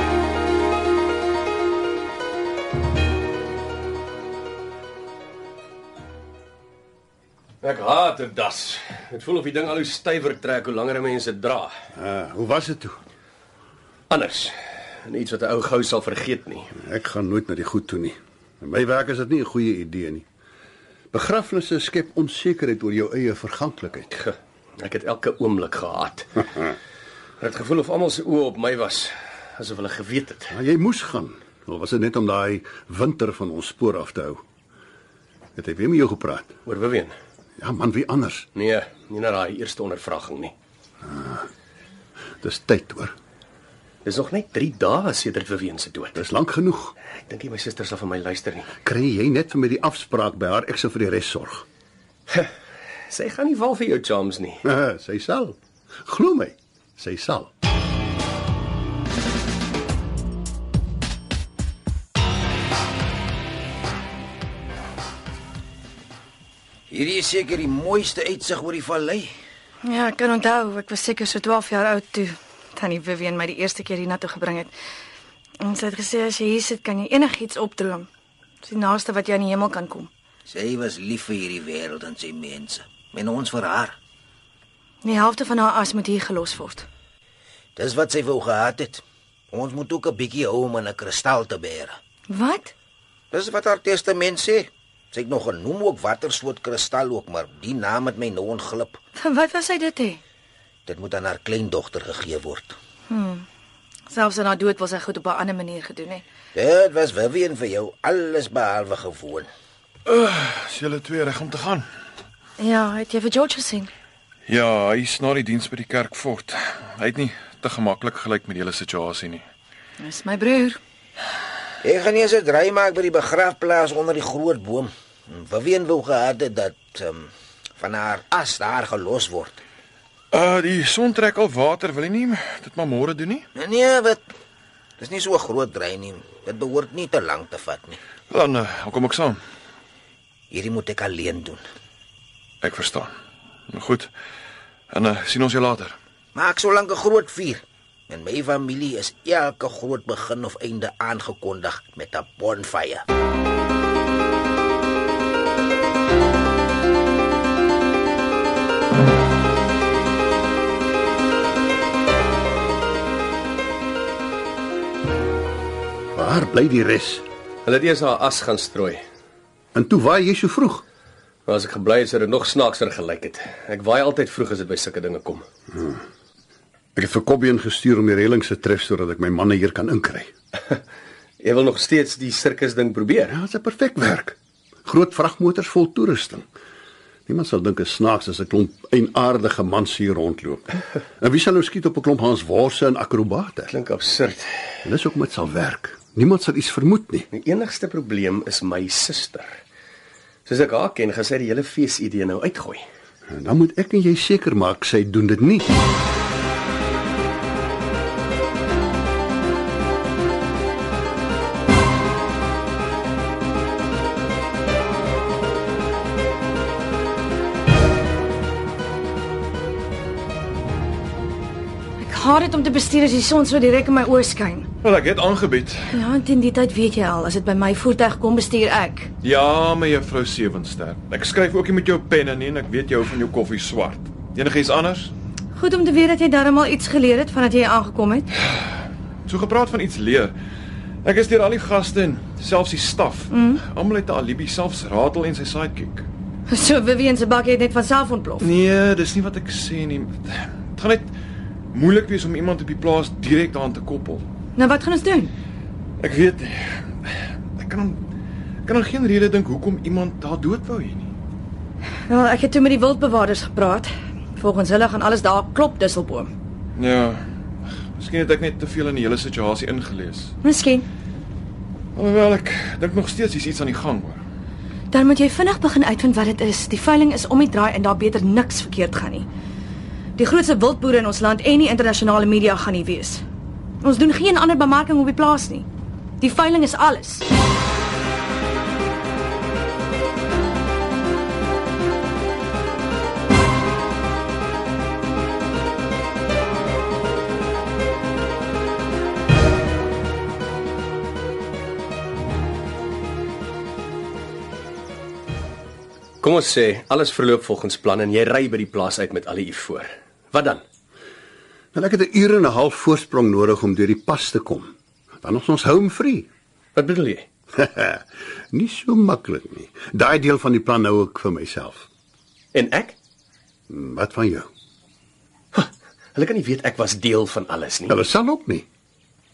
Ek haat 'n das. Dit voel of die ding al hoe stywer trek hoe langer mense dra. Uh, hoe was dit toe? Anders. En iets wat 'n ou gou sal vergeet nie. Ek gaan nooit na die goed toe nie. In my werk is dit nie 'n goeie idee nie. Begrafnisse skep onsekerheid oor jou eie verganklikheid. Ge, Ek het elke oomblik gehaat. Dit gevoel of almal se oë op my was, asof hulle geweet het. Maar jy moes gaan. Of was dit net om daai winter van ons spoor af te hou? Het hy weer met jou gepraat? Oor Vivian. Ja man, wie anders? Nee, nie na daai eerste ondervraging nie. Dis tyd hoor. Dis nog net 3 dae sedert Vivian se dood. Dis lank genoeg. Ek dink nie my suster sal vir my luister nie. Kry jy net vir my die afspraak by haar ek sal vir die res sorg. Sy gaan nie val vir jou charms nie. sy sal. Glo my, sy sal. Hierdie is seker die mooiste uitsig oor die vallei. Ja, ek kan onthou, ek was seker so 12 jaar oud toe tannie Vivian my die eerste keer hiernatoe gebring het. En sy het gesê as jy hier sit, kan jy enigiets opdroom. Dis die naaste wat jy aan die hemel kan kom. Sy was lief vir hierdie wêreld en sy mense. En ons vir haar. Die helfte van haar as moet hier gelos word. Dis wat sy wou gehad het. Ons moet ook 'n bietjie hou om in 'n kristal te bære. Wat? Dis wat haar testament sê. Sy het nog genoem ook watter soort kristal ook, maar die naam het my nou ontglip. Van wat was sy dit hè? Dit moet aan haar kleindogter gegee word. Selfs aan haar dood was sy goed op 'n ander manier gedoen hè. Dit was Vivian vir jou alles behalwe gewoon. Is julle twee reg om te gaan? Ja, het jy vir George gesien? Ja, hy is na die diens by die kerk voort. Hy het nie te gemaklik gelyk met die hele situasie nie. Dis my broer. Ek gaan eers 'n draai maak by die begrafplaas onder die groot boom. Vivian wou gehad het dat um, van haar as daar gelos word. Uh die son trek al water, wil jy nie dit maar môre doen nie? Nee, Nee, wat? Dis nie so 'n groot drein nie. Dit behoort nie te lank te vat nie. Dan uh, dan kom ek saam. Hierdie moet ek alleen doen. Ek verstaan. Nou Goed. En uh, sien ons jou later. Maak so lank 'n groot vuur. In my familie is elke groot begin of einde aangekondig met 'n bonfire. Waar bly die res? Hulle het eers haar as gaan strooi. En toe waar jy so vroeg? Maar as ek gebly het, sou dit nog snaakser gelyk het. Ek waai altyd vroeg as dit by sulke dinge kom. Ek het vir Kobbie ingestuur om die reëling se tref sodat ek my manne hier kan inkry. Jy wil nog steeds die sirkus ding probeer. Ja, dit is perfek werk. Groot vragmotors vol toerusting. Niemand sal dink dit is snaaks as 'n klomp eienaardige mans hier rondloop. En wie sal nou skiet op 'n klomp Hans Worse en akrobate? Klink absurd. En dis hoekom dit sal werk. Niemand sal iets vermoed nie. Die enigste probleem is my suster. Soos ek haar ken, gaan sy die hele feesidee nou uitgooi. En dan moet ek en jy seker maak sy doen dit nie. Ek haat dit om te bestuur as die son so direk in my oë skyn. Wel, ek het aangebied. Ja, en teen die tyd weet jy al, as dit by my voertuig kom bestuur ek. Ja, my juffrou Sewenster. Ek skryf ook nie met jou penne nie en ek weet jy hou van jou koffie swart. Enigiets anders? Goed om te weet dat jy darmal iets geleer het vandat jy aangekom het. So gepraat van iets leer. Ek is deur al die gaste en selfs die staf. Mm. Almal het 'n alibi, selfs Ratel en sy sidekick. So Vivian se bakkie het net van self ontplof. Nee, dis nie wat ek sê nie. Dit gaan net moeilik wees om iemand op die plaas direk daaraan te koppel. Nou wat gaan ons doen? Ek weet nie. Ek kan hom ek kan aan geen rede dink hoekom iemand daar dood wou hê nie. Wel, ek het toe met die wildbewaarders gepraat. Volgens hulle gaan alles daar klop Disselboom. Ja. Miskien het ek net te veel in die hele situasie ingelees. Miskien. Alhoewel ek dink nog steeds hier's iets aan die gang hoor. Dan moet jy vinnig begin uitvind wat dit is. Die veiling is om die draai en daar beter niks verkeerd gaan nie. Die grootste wildboere in ons land en die internasionale media gaan nie wees. Ons doen geen ander bemarking op die plaas nie. Die veiling is alles. Kom ons sê alles verloop volgens plan en jy ry by die plaas uit met al die eef voor. Wat dan? Dan ek het 'n uur en 'n half voorsprong nodig om deur die pas te kom. Dan is ons home free. Wat bedoel jy? nie so maklik nie. Daai deel van die plan nou ek vir myself. En ek? Wat van jou? Hulle kan nie weet ek was deel van alles nie. Hulle sal ook nie.